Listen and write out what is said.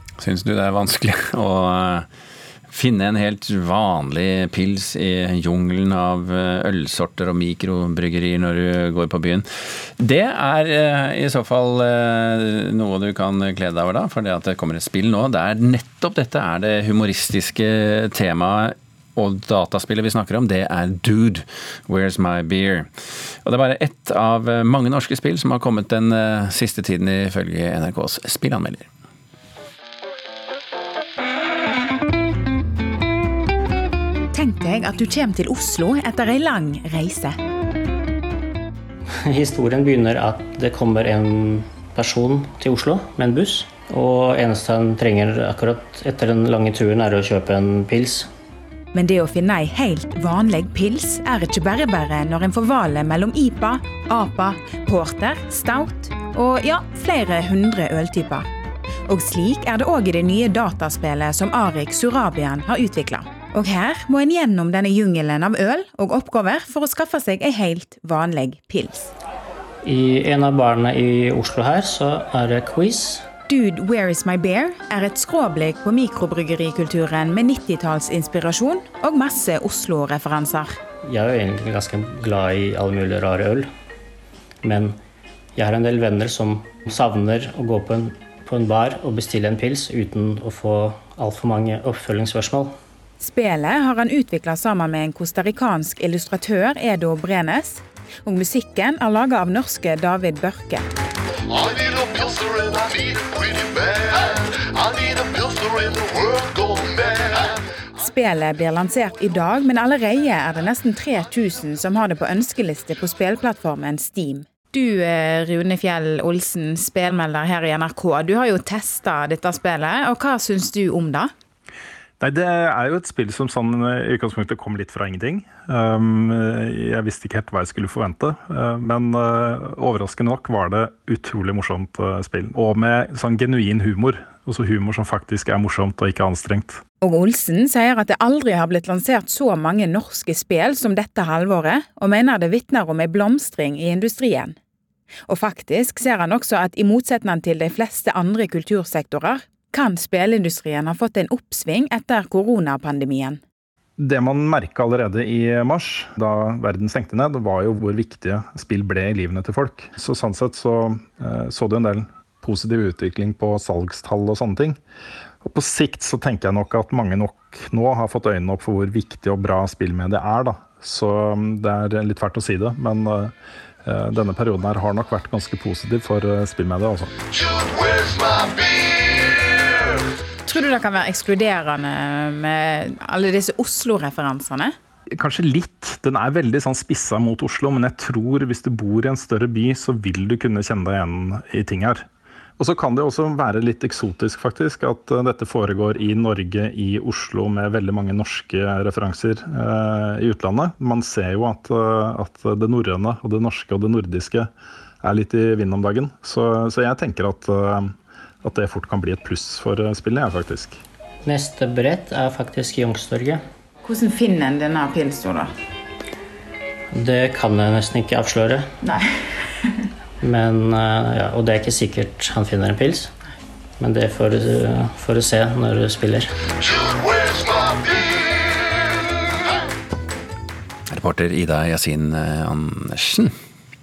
Syns du det er vanskelig å eh, finne en helt vanlig pils i jungelen av eh, ølsorter og mikrobryggerier når du går på byen? Det er eh, i så fall noe du kan glede deg over da, for det at det kommer et spill nå. Det er nettopp dette er det humoristiske temaet og dataspillet vi snakker om, det er Dude, Where's My Beer? Og det er bare ett av mange norske spill som har kommet den siste tiden, ifølge NRKs spillanmelder. Tenk deg at du kommer til Oslo etter ei lang reise. Historien begynner at det kommer en person til Oslo med en buss. Og eneste han trenger akkurat etter den lange turen, er å kjøpe en pils. Men det å finne ei helt vanlig pils er ikke bare bare når en får valget mellom IPA, APA, Porter, Stout og ja, flere hundre øltyper. Og slik er det òg i det nye dataspillet som Arik Surabian har utvikla. Og her må en gjennom denne jungelen av øl og oppgaver for å skaffe seg ei helt vanlig pils. I en av barene i Oslo her så er det quiz. Dude, Where Is My Bear er et skråblikk på mikrobryggerikulturen med 90-tallsinspirasjon og masse Oslo-referanser. Jeg er jo egentlig ganske glad i alle mulige rare øl. Men jeg har en del venner som savner å gå på en, på en bar og bestille en pils uten å få altfor mange oppfølgingsspørsmål. Spelet har han utvikla sammen med en costaricansk illustratør, Edo Brenes. Og musikken er laga av norske David Børke. Spillet blir lansert i dag, men allerede er det nesten 3000 som har det på ønskeliste på spillplattformen Steam. Du eh, Rune Fjell Olsen, spelmelder her i NRK. Du har jo testa dette spillet, og hva syns du om det? Nei, Det er jo et spill som sånn, i utgangspunktet kom litt fra ingenting. Um, jeg visste ikke helt hva jeg skulle forvente, uh, men uh, overraskende nok var det utrolig morsomt uh, spill. Og med sånn genuin humor. Også humor som faktisk er morsomt og ikke anstrengt. Og Olsen sier at det aldri har blitt lansert så mange norske spill som dette halvåret, og mener det vitner om ei blomstring i industrien. Og faktisk ser han også at i motsetning til de fleste andre kultursektorer, kan spillindustrien ha fått en oppsving etter koronapandemien. Det man merka allerede i mars, da verden stengte ned, var jo hvor viktige spill ble i livene til folk. Så sånn sett så, eh, så du en del positiv utvikling på salgstall og sånne ting. Og på sikt så tenker jeg nok at mange nok nå har fått øynene opp for hvor viktig og bra spillmedie er, da. Så mm, det er litt fælt å si det, men uh, denne perioden her har nok vært ganske positiv for uh, spillmediet, altså. Tror du det kan være ekskluderende med alle disse Oslo-referansene? Kanskje litt. Den er veldig sånn spissa mot Oslo, men jeg tror hvis du bor i en større by, så vil du kunne kjenne deg igjen i ting her. Og så kan det også være litt eksotisk, faktisk, at uh, dette foregår i Norge, i Oslo, med veldig mange norske referanser eh, i utlandet. Man ser jo at, uh, at, det norrøne og det norske og det nordiske er litt i vinden om dagen. Så, så jeg tenker at at det fort kan bli et pluss for eh, spillet, ja, faktisk. Neste brett er faktisk Youngstorget. Hvordan finner en denne pilsen, da? Det kan jeg nesten ikke avsløre. Nei. Men, eh, ja, og det er ikke sikkert han finner en pils. Men det får du se når du spiller. Reporter Ida Yasin eh, Andersen.